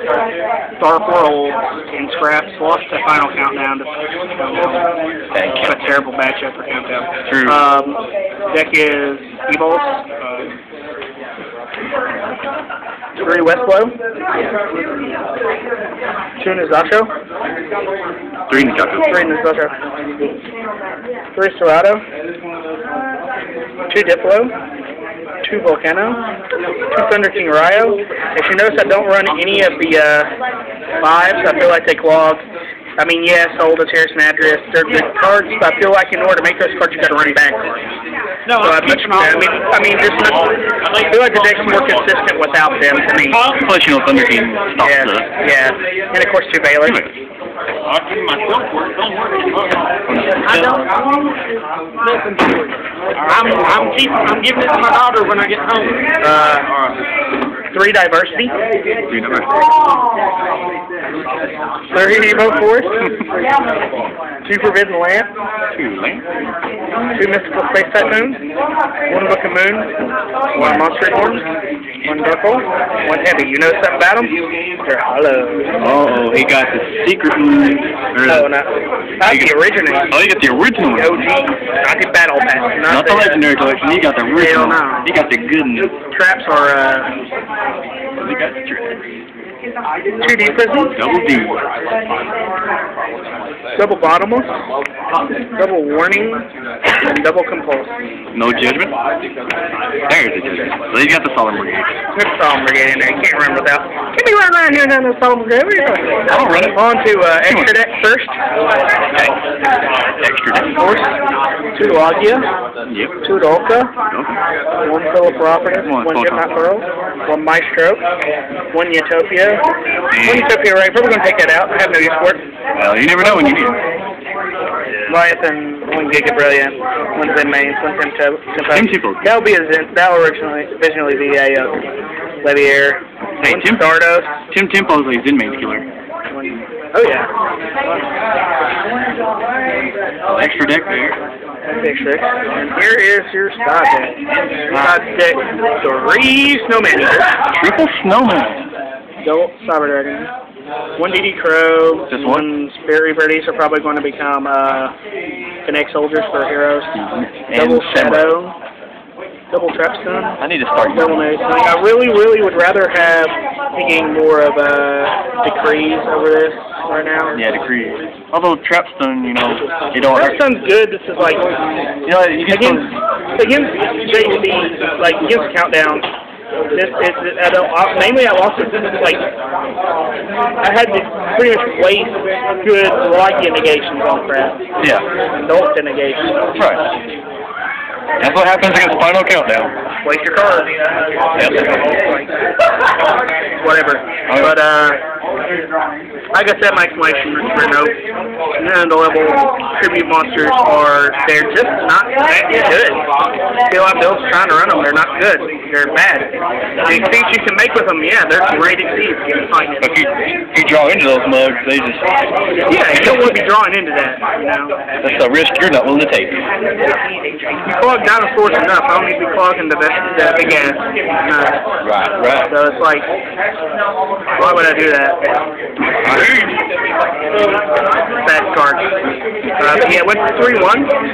Dark World in Scraps, lost the final countdown to Countdown. a terrible matchup for Countdown. True. Um, deck is Evols, uh, three Westlo, two Najasho, Three Nakaku. three Najasho, three Cerato, two Diplo, two Volcano, two Thunder King Rai-Oh. If you notice, I don't run any of the uh, fives. I feel like they clog. I mean, yes, Old Terrace and Address, they're good cards, but I feel like in order to make those cards, you got to run back cards. No, So I, I'm much, I mean, I mean, just not, I feel like the deck's more consistent without them to me. Plus, you know, Thunder King stops Yeah, the... yeah, and of course two Baylor. I'll give myself work. Don't work. I don't. Listen to it. I'm I'm keeping I'm giving it to my daughter when I get home. Uh, three diversity, Three number. three Evo Force, two Forbidden Lamp, Two land. two Mystical Space Typhoon, one Book of Moon, one Monster Horn, one Duckle, one Heavy. You know something about them? They're hollow. Oh, he got the secret moon. Or No, the, not. Not the original. oh, he got the original The one. OG. Not the Battle Pass. Not, Not the legendary collection. He got the original. no. He got the good one. Traps are uh, He got the trick. Two D prisms, Double D. double bottomless, double warning, and double compulse. No judgment. There's a judgment. So he's got the Solemn Brigade. There's Solemn Brigade in there. You can't run without. Can't be running around here and the Solemn Brigade. What are you talking about? I don't run it. On to uh, extra deck first. Okay. Extra deck. Force. Two Laggia. Yep. Two Dolkka. Okay. One Philip Operative. One One. Jim Pearl. One Maestro. One Utopia. One Utopia Right. Probably going to take that out. I have no use for it. Well, you never know when you need it. Leviathan, one Giga Brilliant, one Zenmaines, one Tempo. Temtempo. That will be a Zen. That will originally, originally be a uh, Leviair. Hey, Tim- Stardust. Temtempo's like Zen Main killer. Oh yeah. Extra deck there. Big trick. And here is your side deck. Side deck. Three Snowman Triple Snowman. Double Cyber Dragon. One DD Crow. Just one Reaper. These are probably going to become uh, Connect Soldiers for Heroes. Double And Samurai. Shadow. Double Trap Stun. I need to start Double Nose. I really, really would rather have picking more of uh, Decrees over this right now. Yeah, decree. Although Trap Stun, you know, you don't. Trap Stun's good. This is like You know, you can against against JC, like against Countdown. This is I don't I, mainly I lost it like I had to pretty much waste good Laggia negations on crap. Yeah, Adult negations. right. That's what happens against Final Countdown. Waste your cards. Whatever. But uh like I said, my explanation for no the level tribute monsters are they're just not that good. Feel like Bill's trying to run them, they're not good. They're bad. The exceeds you can make with them, yeah, they're great exceeds. Fine. If you, if you draw into those mugs, they just Yeah, you don't want to be drawing into that, you know. that's a risk you're not willing to take. You clog dinosaurs enough, I don't need to be clogging the, the big ass. No. Right, right. So it's like, why would I do that? Bad card. Uh, yeah, went to 3 1.